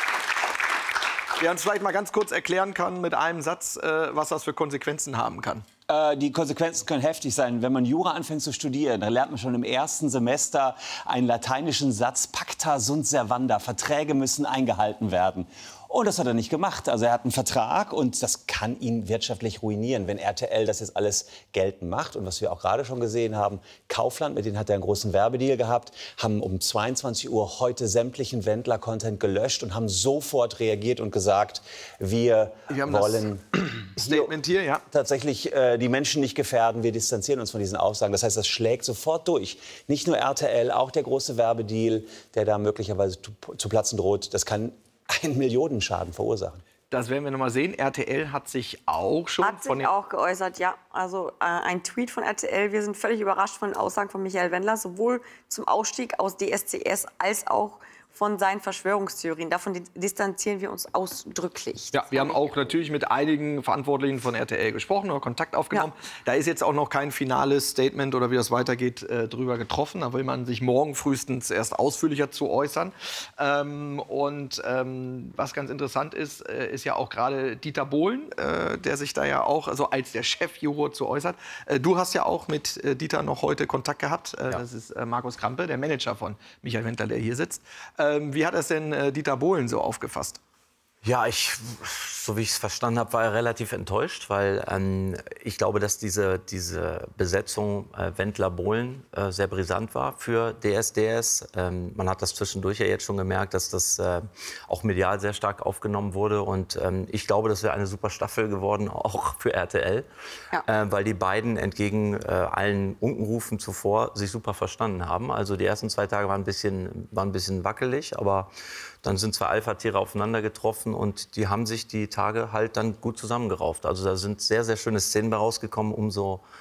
Der uns vielleicht mal ganz kurz erklären kann mit einem Satz, äh, was das für Konsequenzen haben kann. Äh, die Konsequenzen können heftig sein. Wenn man Jura anfängt zu studieren, dann lernt man schon im ersten Semester einen lateinischen Satz, pacta sunt servanda, Verträge müssen eingehalten werden. Und das hat er nicht gemacht. Also er hat einen Vertrag und das kann ihn wirtschaftlich ruinieren, wenn RTL das jetzt alles geltend macht. Und was wir auch gerade schon gesehen haben, Kaufland, mit denen hat er einen großen Werbedeal gehabt, haben um 22 Uhr heute sämtlichen Wendler-Content gelöscht und haben sofort reagiert und gesagt, wir, wir wollen Statement hier, ja. tatsächlich äh, die Menschen nicht gefährden. Wir distanzieren uns von diesen Aussagen. Das heißt, das schlägt sofort durch. Nicht nur RTL, auch der große Werbedeal, der da möglicherweise zu, zu platzen droht. Das kann einen Millionenschaden verursachen. Das werden wir noch mal sehen. RTL hat sich auch schon hat sich auch geäußert, ja. Also äh, ein Tweet von RTL. Wir sind völlig überrascht von den Aussagen von Michael Wendler, sowohl zum Ausstieg aus DSCS als auch von seinen Verschwörungstheorien. Davon distanzieren wir uns ausdrücklich. Ja, wir haben auch natürlich mit einigen Verantwortlichen von RTL gesprochen oder Kontakt aufgenommen. Ja. Da ist jetzt auch noch kein finales Statement oder wie das weitergeht äh, drüber getroffen. Da will man sich morgen frühestens erst ausführlicher zu äußern. Ähm, und ähm, was ganz interessant ist, äh, ist ja auch gerade Dieter Bohlen, äh, der sich da ja auch also als der Chefjuror zu äußert. Äh, du hast ja auch mit äh, Dieter noch heute Kontakt gehabt. Äh, ja. Das ist Markus Krampe, der Manager von Michael Wendler, der hier sitzt. Ähm, wie hat es denn äh, Dieter Bohlen so aufgefasst? Ja, ich, so wie ich es verstanden habe, war er relativ enttäuscht, weil ähm, ich glaube, dass diese, diese Besetzung äh, Wendler-Bohlen äh, sehr brisant war für DSDS. Ähm, man hat das zwischendurch ja jetzt schon gemerkt, dass das äh, auch medial sehr stark aufgenommen wurde. Und ähm, ich glaube, das wäre eine super Staffel geworden, auch für RTL, ja. Äh, weil die beiden entgegen äh, allen Unkenrufen zuvor sich super verstanden haben. Also die ersten zwei Tage waren ein bisschen, waren ein bisschen wackelig, aber dann sind zwei Alpha-Tiere aufeinander getroffen und die haben sich die Tage halt dann gut zusammengerauft. Also da sind sehr, sehr schöne Szenen bei rausgekommen, umso